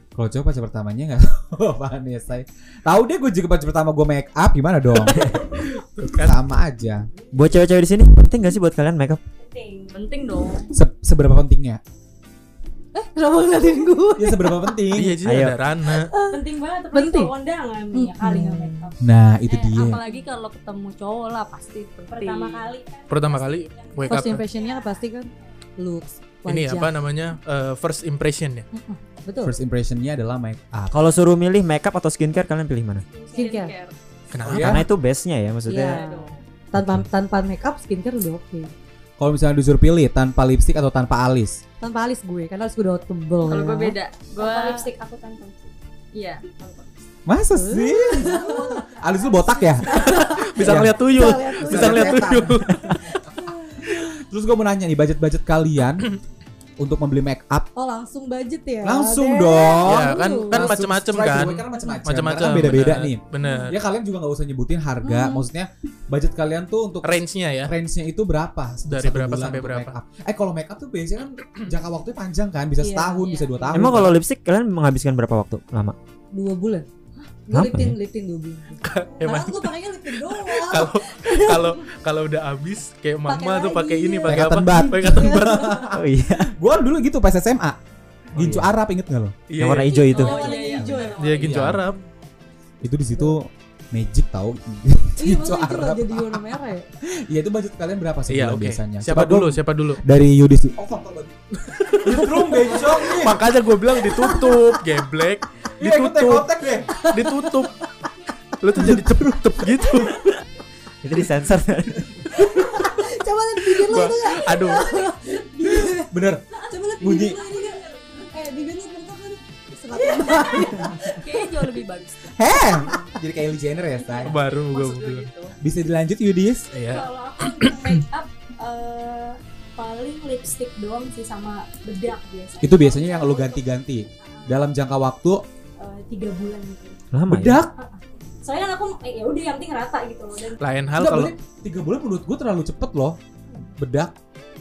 Kalau cowok pacar pertamanya nggak tahu apaan ya, Say. Tahu deh gue juga pacar pertama gue make up gimana dong? Kan. Sama aja. Buat cewek-cewek di sini penting gak sih buat kalian makeup? Penting penting dong. Se- seberapa pentingnya? Kenapa ngeliatin gue? Ya seberapa penting? Iya, jadi Ayo. ada Rana. penting banget apalagi Penting. kalau kondangan ya kali nggak make up Nah, itu Eh, dia. apalagi kalau ketemu cowok lah pasti penting. pertama kali kan Pertama kali wake up. First Iya. impressionnya pasti kan looks. Wajah. Ini apa namanya? eh, first impression ya. Betul. First impressionnya adalah make up. Kalau suruh milih makeup atau skincare kalian pilih mana? Skincare. Kenapa? Oh, iya? Karena itu base-nya ya maksudnya. Iya. Ah. Tanpa tanpa makeup skincare udah oke. Kalau misalnya disuruh pilih tanpa lipstick atau tanpa alis, Tanpa alis gue karena alis gue udah tebel. kalau gue ya. beda gue Tanpa lipstick aku tanpa lipstick. iya masa sih? alis lu botak ya? Eh. Bisa Iya. ngeliat tuyul. Bisa ngeliat Setan. tuyul. Terus gue mau nanya nih budget-budget kalian untuk membeli make up Oh langsung budget ya? langsung Damn. Ya dong. kan Aduh. kan Oh, Langsung macem-macem strike kan. away, karena macem-macem. Macem-macem. Karena kan beda-beda bener. nih. Bener. Ya kalian juga nggak usah nyebutin harga, Hmm. maksudnya budget kalian tuh untuk Range-nya ya. range-nya itu berapa? Untuk Dari satu berapa bulan sampai untuk berapa? make up. Eh kalau make up tuh biasanya kan jangka waktunya panjang kan, bisa Iya, setahun, iya. bisa dua tahun. Emang kalau lipstick kalian menghabiskan berapa waktu? Lama. Dua bulan. Gue Kenapa lip tint, ya? lip tint dua bulan. Emang Karena Nah. gue pakainya lip tint doang. kalau kalau kalau udah habis kayak mama Pakai tuh pakai lagi. ini Pakai pakai apa? cotton bud. Pakai cotton bud. Oh iya. gue dulu gitu pas SMA, gincu Arab inget nggak lo? Iya. Yang warna hijau itu. Oh, iya, iya, hijau ya. benar. Dia gincu Iya. Arab. Itu di situ magic tau Iya, Hijau masa itu Arab. nggak jadi warna merah ya? Iya itu budget kalian berapa sebulan Iya, oke. biasanya? Siapa Coba gua- dulu? Siapa dulu? Dari Yudis Oh Belum besok nih Makanya gue bilang ditutup, geblek, Iya, ditutup, deh ditutup. Lu tuh jadi cep gitu. Itu disensor. Coba lihat bibir lo Gua, itu nggak? aduh, Bener Coba lihat Bunyi. bibir lo ini nggak? Eh, bibir lo bengkak kan? Serat. kayaknya jauh lebih bagus tuh. Heh Jadi kayak Kylie Jenner ya say baru gue maksud gue bilang. gitu Bisa dilanjut Yudis Iya. Kalau aku untuk make up eh, paling lipstick doang sih sama bedak biasanya. Itu biasanya yang lo ganti-ganti Dalam jangka waktu Eh, tiga bulan gitu. Lama ya. Bedak Soalnya kan aku eh, ya udah yang penting rata gitu loh dan Lain hal Enggak kalau boleh Tiga bulan menurut gue terlalu cepet loh Bedak